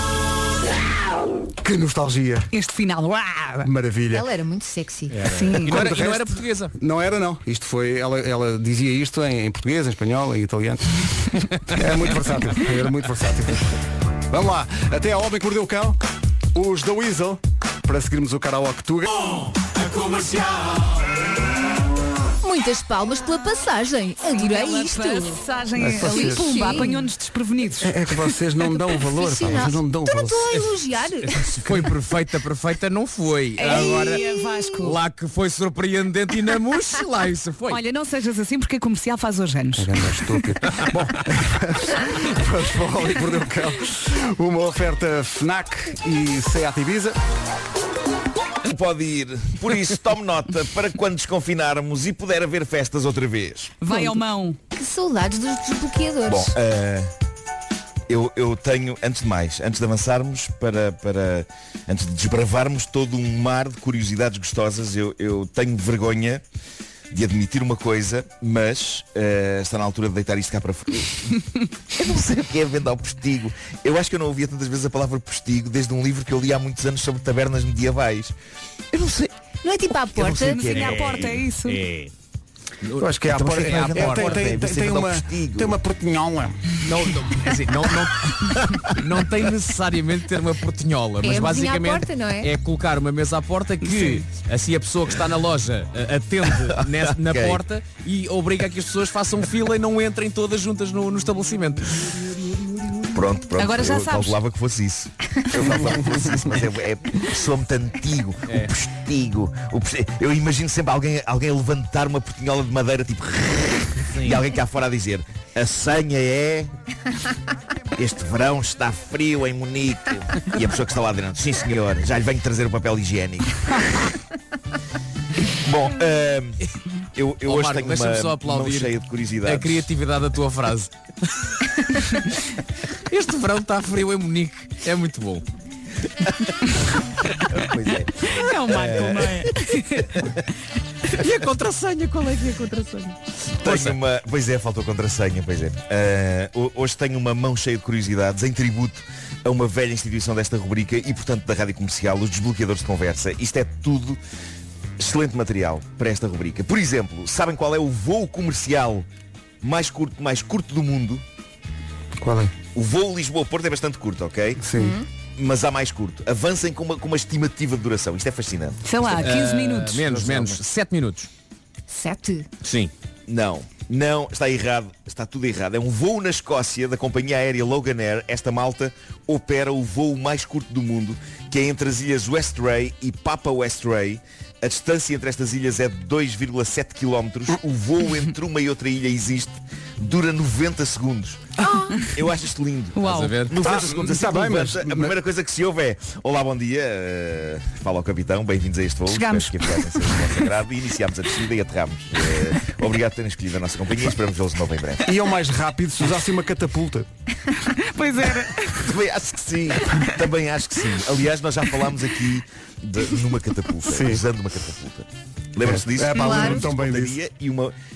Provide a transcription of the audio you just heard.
Que nostalgia. Este final, uau! Maravilha. Ela era muito sexy. E não era- e não era portuguesa. Não era, não. Isto foi, ela, ela dizia isto em, em português, em espanhol, em italiano. Era muito versátil. Era muito versátil. Vamos lá. Até a Homem que Mordeu o Cão, os da Weasel, para seguirmos o karaoke Tuga. Muitas palmas pela passagem. Adorei Bela isto. um passagem Mas ali, vocês- pumba, Sim. apanhou-nos desprevenidos. É que vocês não dão o valor, pá. Vocês não dão o valor. Estou a elogiar. Se foi perfeita, perfeita não foi. É é, Agora, Vasco. lá que foi surpreendente e na mousse, lá isso foi. Olha, não sejas assim porque a comercial faz hoje É, anos. Vamos para o Homem que Mordeu o Cão. Uma oferta FNAC e SEAT Ibiza. Pode ir. Por isso, tome nota para quando desconfinarmos e puder haver festas outra vez. Vai ao mão. Que saudades dos desbloqueadores. Bom, é. eh, eu, eu tenho, antes de mais, antes de avançarmos para, para antes de desbravarmos todo um mar de curiosidades gostosas, eu, eu tenho vergonha de admitir uma coisa, mas eh, está na altura de deitar isto cá para fora. Eu não sei o que é venda ao postigo. Eu acho que eu não ouvia tantas vezes a palavra postigo desde um livro que eu li há muitos anos sobre tabernas medievais. Eu não sei. Não é tipo à Eu não sei porta? o que assim Sim, É. Eu acho que é à Então, porta. sei que é à É, tem- porta, tem- é, tem- você tem vende ao uma- postigo. tem uma portinhola. Não, não, é assim, não, não, não tem necessariamente ter uma portinhola, É mas a vizinha à basicamente porta, não é? colocar uma mesa à porta que assim a pessoa que está na loja a- atende nessa- na Ok. porta e obriga a que as pessoas façam fila e não entrem todas juntas no, no estabelecimento. Pronto, pronto. Agora já eu sabes. calculava que fosse isso. Eu calculava que fosse isso, mas é, é sou muito antigo. O postigo. o posti- Eu imagino sempre alguém, alguém a levantar uma portinhola de madeira tipo. E alguém cá fora a dizer, a senha é. Este verão está frio em Munique. E a pessoa que está lá dentro, sim senhor, já lhe venho trazer o papel higiênico. Bom, ahm, eu, eu Ó, hoje Marco, tenho deixa-me só uma mão aplaudir É cheia de a curiosidades. criatividade da tua frase. este verão está frio em Munique. É muito bom. Pois é. É o Marco, Eh, não é? e a contrassenha? Qual é que é a contrassenha? Tenho uma... Pois é, faltou contrassenha, pois é. Ah, ho- hoje tenho uma mão cheia de curiosidades em tributo a uma velha instituição desta rubrica e, portanto, da rádio comercial, os desbloqueadores de conversa. Isto é tudo excelente material para esta rubrica. Por exemplo, sabem qual é o voo comercial mais curto, mais curto do mundo? Qual é? O voo Lisboa-Porto é bastante curto, ok? Sim. Mas há mais curto. Avancem com uma, com uma estimativa de duração. Isto é fascinante. Sei lá, 15 minutos. Menos, menos. 7 minutos. Sete. Sim. Não, não, está errado, está tudo errado. É um voo na Escócia da companhia aérea Logan Air. Esta malta opera o voo mais curto do mundo, que é entre as ilhas Westray e Papa Westray. A distância entre estas ilhas é de 2,7 Ah. km. O voo entre uma e outra ilha existe, dura 90 segundos. Ah. Eu acho isto lindo. Uau. Estás a ver? 90 Tá, segundos. Assim tá que bem, levanta, mas- a primeira coisa que se ouve é Olá, bom dia. eh, fala ao capitão, bem-vindos a este voo. Chegamos. Espero que a viagem seja bom sagrado. E iniciámos a descida e aterramos. Eh, obrigado por terem escolhido a nossa companhia e esperamos vê-los de novo em breve. Iam mais rápido se usassem uma catapulta. Pois era. Também acho que sim. Também acho que sim. Aliás, nós já falámos aqui de, numa catapulta, Sim. usando uma catapulta. Lembra-se É, disso? é pá, lembro-me tão bem disso. Espontaria E uma,